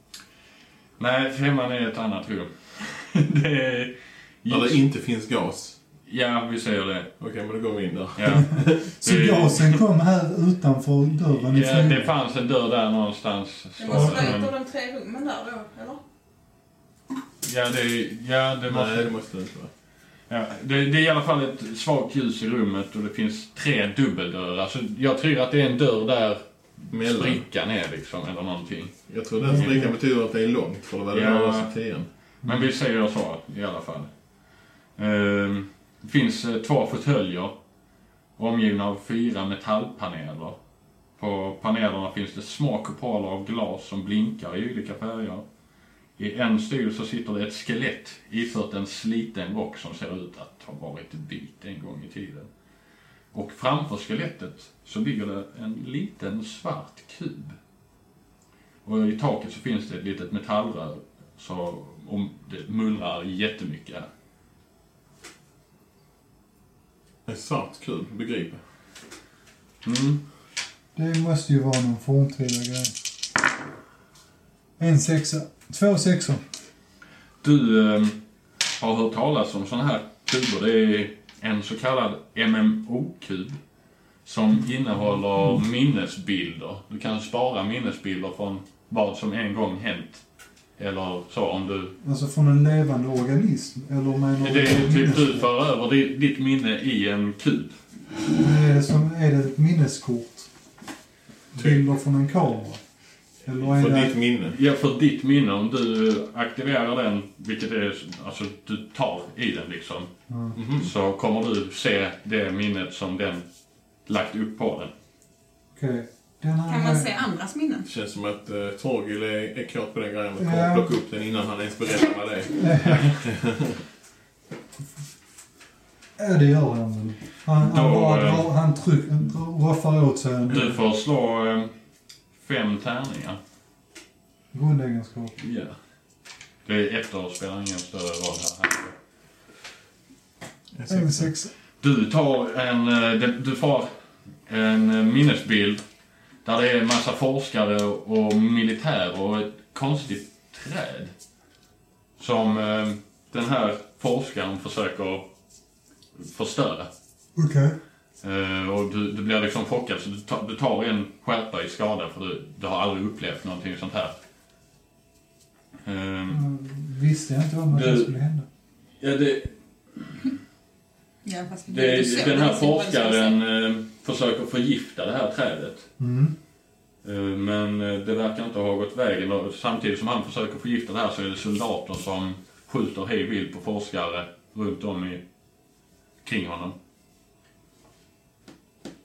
Nej, femman är ett annat rum. det är... Där det inte finns gas. Ja, vi säger det. Okej, men då går vi in där. Ja. Så gasen kom här utanför dörren i ja, det femman? fanns en dörr där någonstans. Det Så, måste vara ett ehm, av de tre rummen där då, eller? ja, det, ja, det Nej, måste... det måste det inte vara. Ja, det, det är i alla fall ett svagt ljus i rummet och det finns tre dubbeldörrar. Så jag tror att det är en dörr där Mellan. sprickan är liksom, eller någonting. Jag tror den sprickan betyder att det är långt, för det var det Ja. närmaste tiden. Men vi säger så i alla fall. Ehm, Det finns eh, två fåtöljer omgivna av fyra metallpaneler. På panelerna finns det små kupoler av glas som blinkar i olika färger. I en stol så sitter det ett skelett ifört en sliten rock som ser ut att ha varit vit en gång i tiden. Och framför skelettet så ligger det en liten svart kub. Och i taket så finns det ett litet metallrör så om det mullrar jättemycket här. En svart kub, begriper. Mm. Det måste ju vara någon forntida grej. En sexa. Två sexor. Du eh, har hört talas om sådana här kuber. Det är en så kallad MMO-kub som innehåller minnesbilder. Du kan spara minnesbilder från vad som en gång hänt. Eller så om du... Alltså från en levande organism. Eller med någon... Det är typ du minnes- för över di- ditt minne i en kub. Är det Eh, som, är det ett minneskort? Bilder från en kamera? Eller är För det... ditt minne. Ja, för ditt minne, om du aktiverar den, vilket är, alltså du tar i den liksom, Mm. Mhm. så kommer du se det minnet som den lagt upp på den. Okej. Den här... Kan man se andras minnen? Det känns som att eh, Torgil är, är kåt på den grejen och kommer Ja. plocka upp den innan han ens berättar vad det är. Ja, det gör han väl. Han, han, Då, bara eh, drar, han tryck, han drar- roffar åt sig en Du får slå eh, fem tärningar. grundegenskap. Ja. Det är efter spelar ingen större roll här. En sexa. Du tar en, eh, det- du får en eh, minnesbild där det är en massa forskare och militär och ett konstigt träd. Som eh, den här forskaren försöker förstöra. Okej. Eh, och du, du blir liksom chockad så du, tar- du tar en skärpa i skada för du, du har aldrig upplevt någonting sånt här. Eh, Mm, Visste jag inte vad Du- det skulle hända. ja, det, Ja, fast det, du ser den här precis vad du ska se. forskaren eh, försöker förgifta det här trädet. Mm. Eh, Men eh, det verkar inte ha gått vägen. Och Samtidigt som han försöker förgifta det här så är det soldater som skjuter hej vilt på forskare runt om i, kring honom.